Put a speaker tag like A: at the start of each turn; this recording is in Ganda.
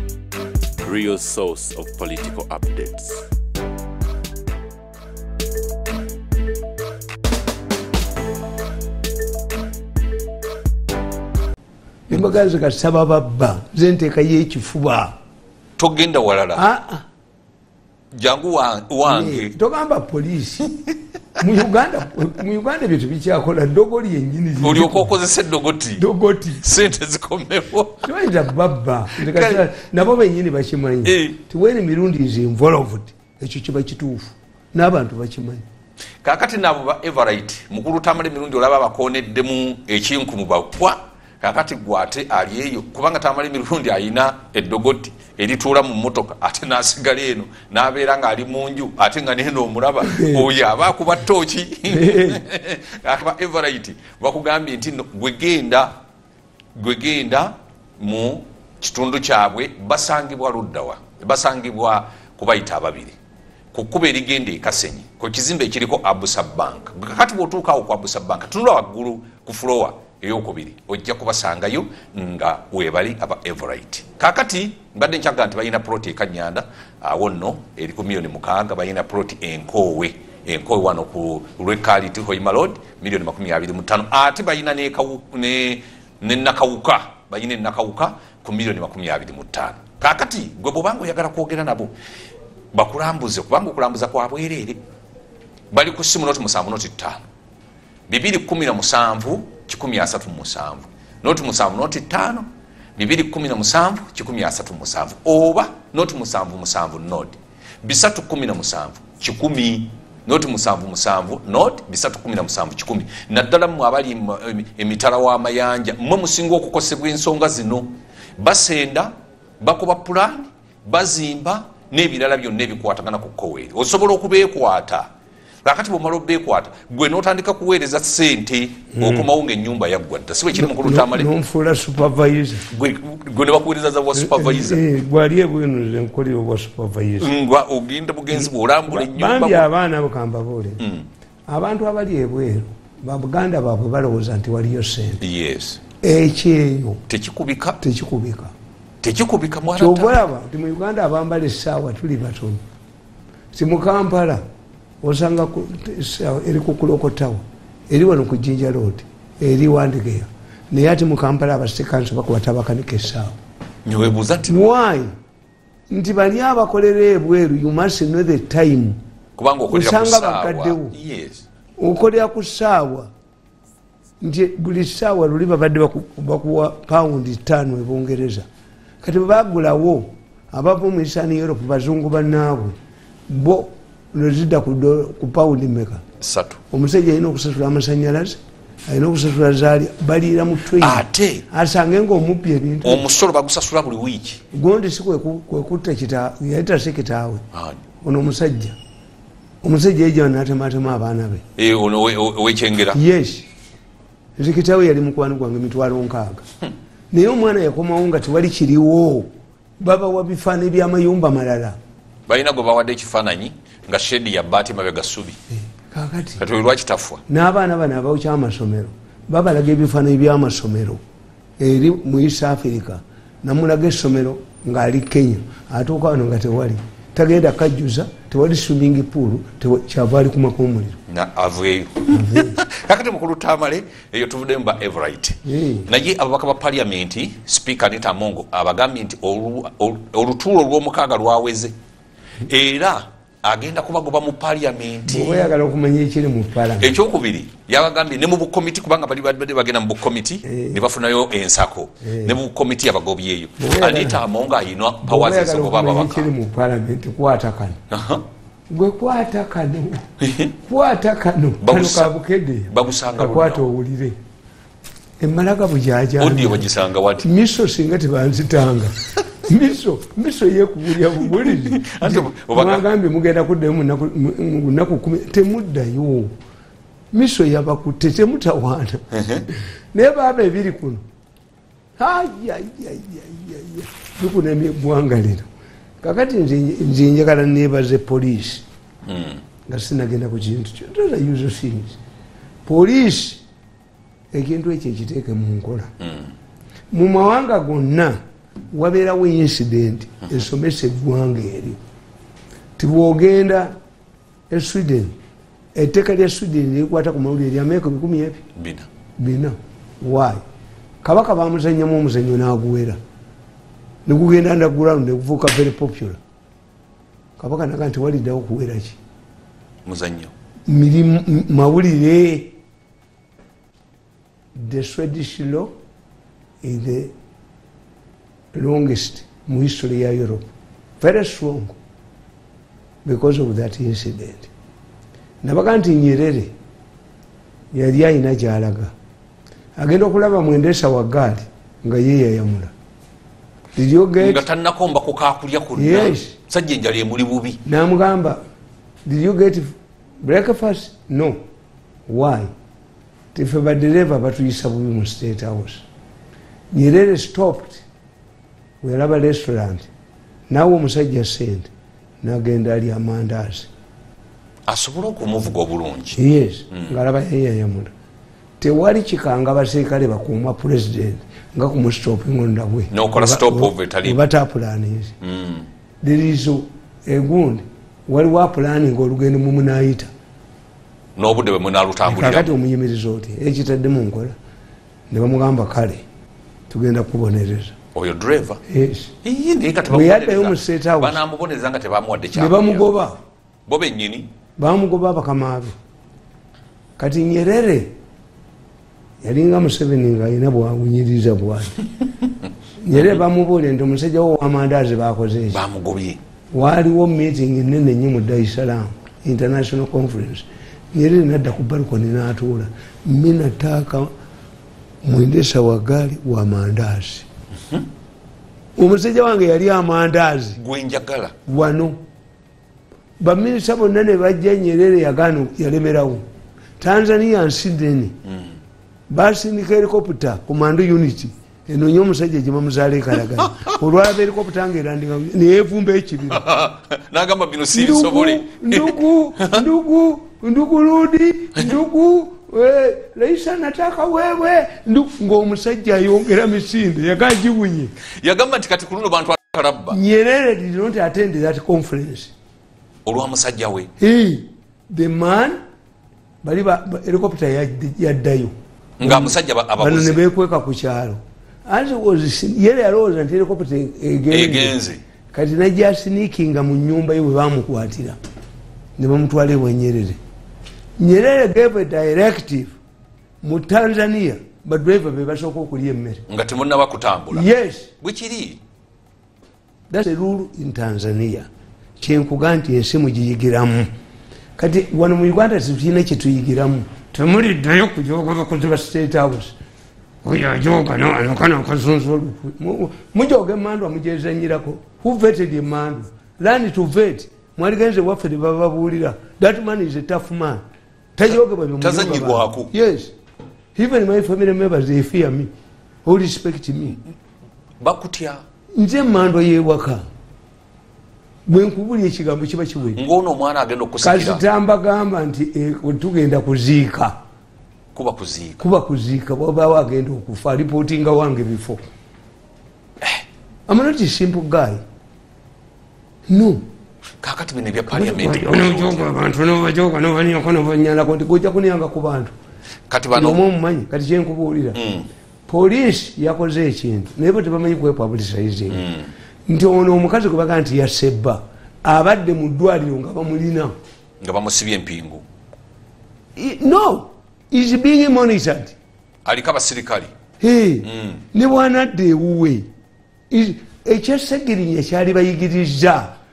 A: Real source of political updates.
B: embaga nze kasaba babba nze nteekayo ekifuba
C: togenda walala
B: Ah, ah.
C: Jangu wa- wange.
B: togamba poliisi. Mu uganda ebyo tebikyakola dogoli yenyini ziri-
C: olyoka okozesa edogoti
B: dogoti
C: sente zikomewo
B: tibayita babba. Nabo benyini bakimanyi.
C: Eh.
B: tiwene emirundi is involved. Ekyo kiba kituufu n'abantu bakimanyi.
C: Kakati naabo ba everite mukulu tamala emirundi olaba bakoneddemu ekinkumu bapwa kakati gwate ali eyo kubanga tamala emirundi alina eddogoti erituula mu motoka ate nasigala eno nabeera nga ali munju ate nga neno omulaba oyo aba akuba tooki aba everite bakugambye nti gwegenda gwegenda mu kitundu kyabwe basangibwa luddawa basangibwa kubayita ababiri. Ku kkuba erigenda ekasenyi ku kizimbe ekiriko abusa bank. Kakati bwotuukaawo ku abusa bank tunula waggulu ku fulowa eyokubiri ojja kubasangayo nga webali aba everite. Kakati mbadde nkyaga nti balina ploti ekanyanda awo nno eri ku miliyoni mukaaga balina ploti enkoowe. Enkoowe wano ku lwekaliti hoimalod miliyoni 25 ate balina nekawu- ne ne nakawuka balina enakawuka ku miliyoni 25 kakati gwe bwobanga oyagala kwogera nabo bakulambuze kubanga okulambuza kwabwereere bali ku simu noti musanvu noti ttaano. Bibiri kumi na musanvu kikumi asatu mu musanvu. Noti musanvu noti ttaano. Bibiri kumi na musanvu kikumi asatu mu musanvu. Oba noti musanvu musanvu noti. Bisatu kumi na musanvu kikumi. Noti musanvu musanvu noti. Bisatu kumi na musanvu kikumi. Naddala mmwe abali emitala w'amayanja mmwe musinga okukosebwa ensonga zino. Basenda bakuba pulaani bazimba n'ebirala byonna ebikwatagana ku koweri osobola okubeekwata kakati bwomala obeekwata gwe n'otandika kuweereza sente okomawo ngaenyumba yaggwa dda. Si bwe kiri mukulu tamale
B: nonfuula supervisor.
C: Gwe gwe ne bakuweereza za bwa supervisor.
B: Eh, gwali ebwenuze nkolera obwa supervisor.
C: Nga ogenda bugenzi bwolambula enyumba
B: bambi abaana bukambabuule abantu abali ebweru babuganda baabwe balowooza nti waliyo sente
C: yes.
B: Ekyeyo.
C: Tekikubika?
B: Tekikubika.
C: Tekikubika
B: olaba nti mu uganda abambala essaawa tuli batono. Si mu kampala osanga eri ku kulokotawa eri wano ku jinja road eri wandigeya naye ati mu kampala abasikansi bakuba tabakanika essaawa.
C: Nyewebuuza nti
B: why? Nti bali abakolera ebweru you must know the time. Osanga bakaddewo.
C: yes.
B: Okolera ku ssaawa. Nti buli ssaawa luli babadde baku- bakuwa pawundi ttaano ebungereza kati bebagulawo abava mu eastern europe bazungu bannaabwe bo lwezidda ku pawundi meka omusajja alina okusasula amasanyalaze alina okusasula zaali baliira mu
C: ate?
B: Asange ngaomubbi ebintu.
C: Omusolo bagusasula buli wiiki.
B: Gondi si kweku- kwekutta kita yayitase kitaawe ono omusajja. Omusajja ejja natematema abaana be.
C: Eh, owekyengera
B: yes. Nze kitaawe yali mukwano gwange mitwalo nkaaga. Naye omwana yakomawo nga tewali kiriwo. Babawa bifaananyi byamayumba malala.
C: Balina gwe bawadde ekifaananyi nga shedi ya baati mabega ssubi
B: kakati.
C: Kati oyo lwakitafwa
B: n'abaana bano abawukya amasomero. Babalaga ebifaananyi byamasomero eri mu east africa. Namulaga essomero ng'ali kenya. Atuuka wano nga tewali tagenda kajjuza tewali swimming pool kyava ali kumako omuliro
C: aveeyo kakati mukulu tamale eyo tuvuddemu ba everite.
B: Eh.
C: naye ababaka ba paliamenti sipiika anita mongo abagambye nti olu- olu- olutuulo olw'omukaaga lwaweze. Era agenda kubagoba mu paliamenti
B: oyagala okumanya ekiri mu palamenti
C: ekyokubiri yabagambye ne mu bukomiti kubanga bali badde bagenda mu bukomiti ne bafunayo ensako ne mu bukomiti abagobyeyo.
B: Oba oyagala-
C: anita amongo ayina pawazi ababaka.
B: ekiri mu palamenti kwata kano. Gwe kwata kano. Kwata kano. Kano
C: bagusanga
B: kakwata owulire. Emmalaga bujajana
C: odiyo bagisanga wati?
B: Miso singa tebanzitanga miso miso yekubulya
C: obaga-
B: mwagambye mugenda kuddayo mu nnaku- mu- mu nnaku kumi temuddayo. Miso yabakutte temutawaana. Naye baaba ebiri kuno. Bikunamya eggwanga lino kakati nze njagala nebaze poliisi. Nga sinagenda ku kintu kyo. Those are usual things poliisi ekintu ekyo ekiteeke mu nkola. Mu mawanga gonna wabeerawo incident esomesa eggwanga eryo tibwogenda e sweden etteeka lya sweden likwata ku mawulire lyameeko bikumi ebi
C: bina.
B: Bina. Wayi kabaka bamuzanyamu omuzanyo naguwera. Negugenda underground negufuuka very popular. Kabaka naga nti waliddewo okuwera ki?
C: Muzanyo
B: mawulire. The swedish law is the longest mu history ya europe. Very strong because of that incident. Nabaga nti nyerere yali ayina gyalaga. Agenda okulaba mwendesa wa gaali nga yeyayamula
C: nga tannakomba ku kakulya konna.
B: Yes.
C: sajja enjala emuli bubi.
B: Namugamba did you get breakfast? No. Why? Tife badereva batuyisa bubi mu state house. Nyerere stopped weyalaba restaurant nawe omusajja sente nagenda ali amandazi.
C: Asobole okumuvuga obulungi?
B: Yes ngaalaba yeyayamula tewali kikanga abaserikale bakuuma president nga kumustopingo nabwe
C: N'okola stop over etali-
B: obatapulaninzi
C: Mm.
B: derizo egundi waliwo apulaninga olugendo mumunayita
C: n'obudde bwe
B: kakati
C: munaalutambulira
B: omuyimiriza oti ekitadde mu nkola. Ne bamugamba kale tugenda kubonereza
C: oyo driver
B: Yes.
C: Iye, naye nga
B: Bwe yaddayo mu State House.
C: banamubonereza nga tebamuwadde
B: ne bamugoba.
C: bo bennyini?
B: Bamugoba abakamaabe kati nyerere yalinga museveni nga alina bwawunyiriza bwati nyerere bamubuulire nti omusajja wo wamandaazi bakoze eki
C: bamugobye.
B: Waaliwo meeting nene nnyo mu darisalaam international conference. Nyerere nadda ku balkoni n'atuula. Minataaka mwendesa wa gaali wa mandaazi omusajja wange yali amandaazi.
C: Gwenjagala
B: wano baminisita bonna ne bajja nyerere yagaana yalemerawo tanzania nsideni basindika helicopter commando unity enonye omusajja gyebamuzaala ekalagala olwalaba helicopter ngaerandika neyevumba ekibira
C: nagamba bino sibisobole
B: ndugu ndugu ndugu ludi ndugu raisa nataka wewe. Ng'omusajja ayongera misinde yagagibunye
C: yagamba nti kati ku luno bantu akalabba
B: nyerere did not attend that conference.
C: Olwa musajja we.
B: The man bali ba- ba- helicopter yaddayo
C: nga musajja ba-
B: bano ne
C: ababuze
B: bekweka ku kyalo. Yere yalowooza nti helicopter egenze.
C: Egenze.
B: Kati najja siniikinga mu nyumba ye bwe bamukwatira ne bamutwala ewa nyerere nyerere gave a directive mu tanzania badriver be basooka okulya emmere.
C: Nga temunaba kutambula.
B: Yes.
C: Bwekiri
B: thats a rule in tanzania. Kyenkuga nti ensi mugiyigiramu. Kati wano mu uganda tetulina kyetuyigiramu. Temuliddayo kujoga bakozi ba state house. Mujoga emandwa mugezanyirako huveted emandwa lani to vet. Mwaligenze waffe tebababuulira that man is a tough man mujoga
C: Tazanyirwako.
B: yes. Even my family members they fear me. Who respect me?
C: Bakutya.
B: Nze mandwa yewaka. Bwenkubulya ekigambo kiba kiwe
C: ngaono omwana agenda
B: kasita mbagamba nti eh, tugenda kuziika.
C: Kuba kuziika.
B: Kuba kuziika bwabawo agenda okufa alipootinga wange bifo amanoti simple guy. No
C: kakati bino ebya paliamenti.
B: Onojoga abantu nobajoga nobanyako nobanyalako nti gojja kunyanga ku bantu.
C: Kati
B: omu
C: bano
B: omumanyi kati kyenkubuulira
C: Mm.
B: poliisi yakoze ekintu naye bwe tebamanyi kwepublicizinga nti ono omukazi gwe bagaa nti yasebba abadde mu ddwaliro nga bamulina.
C: Nga bamusibye empingu.
B: No is being monitored.
C: Aliko abasirikale
B: Hey, ne bwanadda ewuwe ekyesegirinya kyali bayigiriza